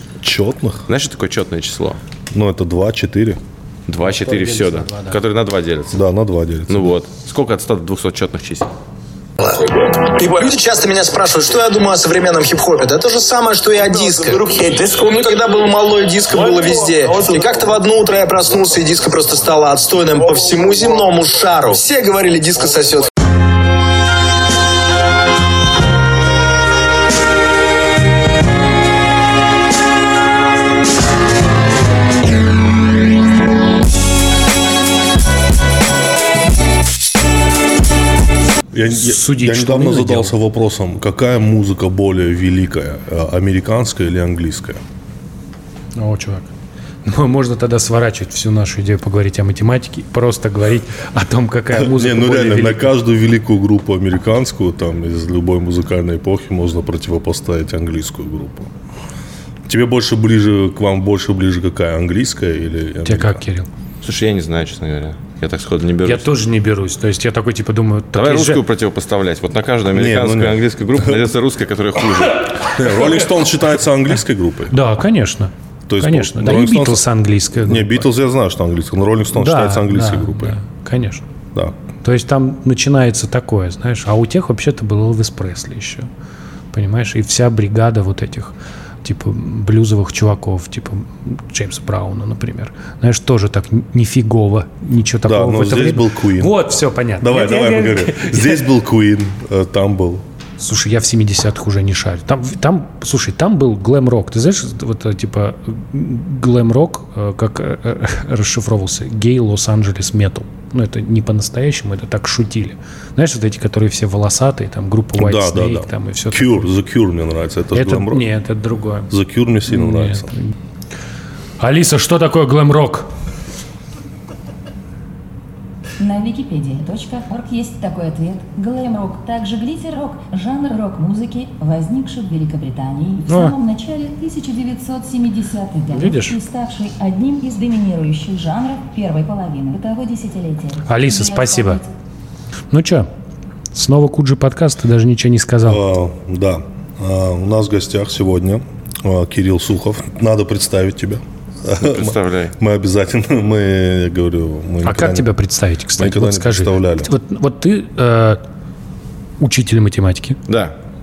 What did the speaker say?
Четных? Знаешь, что такое четное число? Ну, это 2, 4. 2, 4, делится все, на да. два, да. Которые на 2 делятся. Да, на 2 делится. Ну вот. Сколько от 100 до 200 четных чисел? Люди часто меня спрашивают, что я думаю о современном хип-хопе. Да то же самое, что и о диско. У меня когда был малой, диско было везде. И как-то в одно утро я проснулся, и диско просто стало отстойным по всему земному шару. Все говорили, диско сосет. Я, я- Судить, я что недавно умело задался вопросом, какая музыка более великая, э, американская или английская? О, чувак. Ну, а можно тогда сворачивать всю нашу идею, поговорить о математике, просто говорить о том, какая Не, музыка ну более реально, на велика. каждую великую группу американскую, там, из любой музыкальной эпохи можно противопоставить английскую группу. Тебе больше ближе, к вам больше ближе какая, английская или Тебе американская? как, Кирилл? Слушай, я не знаю, честно говоря. Я так сходу не берусь. Я тоже не берусь. То есть я такой, типа, думаю... так Давай есть же- русскую противопоставлять. Вот на каждую ну американскую и нет. английскую группу найдется русская, которая хуже. Роллинг Стоун считается английской группой? Да, конечно. То есть, конечно. ну, Да, и Rolling Stones- Битлз английская. Не, группа. Битлз я знаю, что английская, но Роллинг Стоун Да, считается английской да, группой. да, конечно. Да. То есть там начинается такое, знаешь, а у тех вообще-то был Элвис Пресли еще, понимаешь, и вся бригада вот этих типа блюзовых чуваков, типа Джеймса Брауна, например, знаешь, тоже так н- нифигово, ничего такого. но в это здесь время. был Queen. Вот, все понятно. Давай, Я- я- давай я- поговорим. Здесь был Queen, э, там был. Слушай, я в 70-х уже не шарю. Там, там, слушай, там был глэм-рок. Ты знаешь, вот э, типа м, глэм-рок, э, как э, э, расшифровывался, гей Лос-Анджелес метал. Ну, это не по-настоящему, это так шутили. Знаешь, вот эти, которые все волосатые, там, группа White да, да, Snake, да. там, и все. Cure, The Cure мне нравится. Это, же Это, глэм-рок. нет, это другое. The Cure мне сильно нравится. Алиса, что такое глэм-рок? На wikipedia.org есть такой ответ. Глэм-рок, также глитер-рок, жанр рок-музыки, возникший в Великобритании в А. самом начале 1970-х годов Видишь? и ставший одним из доминирующих жанров первой половины того десятилетия. Алиса, Для спасибо. исполнителя- Ну что, снова Куджи подкаст, ты даже ничего не сказал. Э, Да. Э, У нас в гостях сегодня э, Кирилл Сухов. Надо представить тебя. Представляй. Мы обязательно, мы, я говорю... Мы А никогда как не- тебя представить, кстати? никогда вот не скажи. представляли. Вот, вот ты э, учитель математики, Да,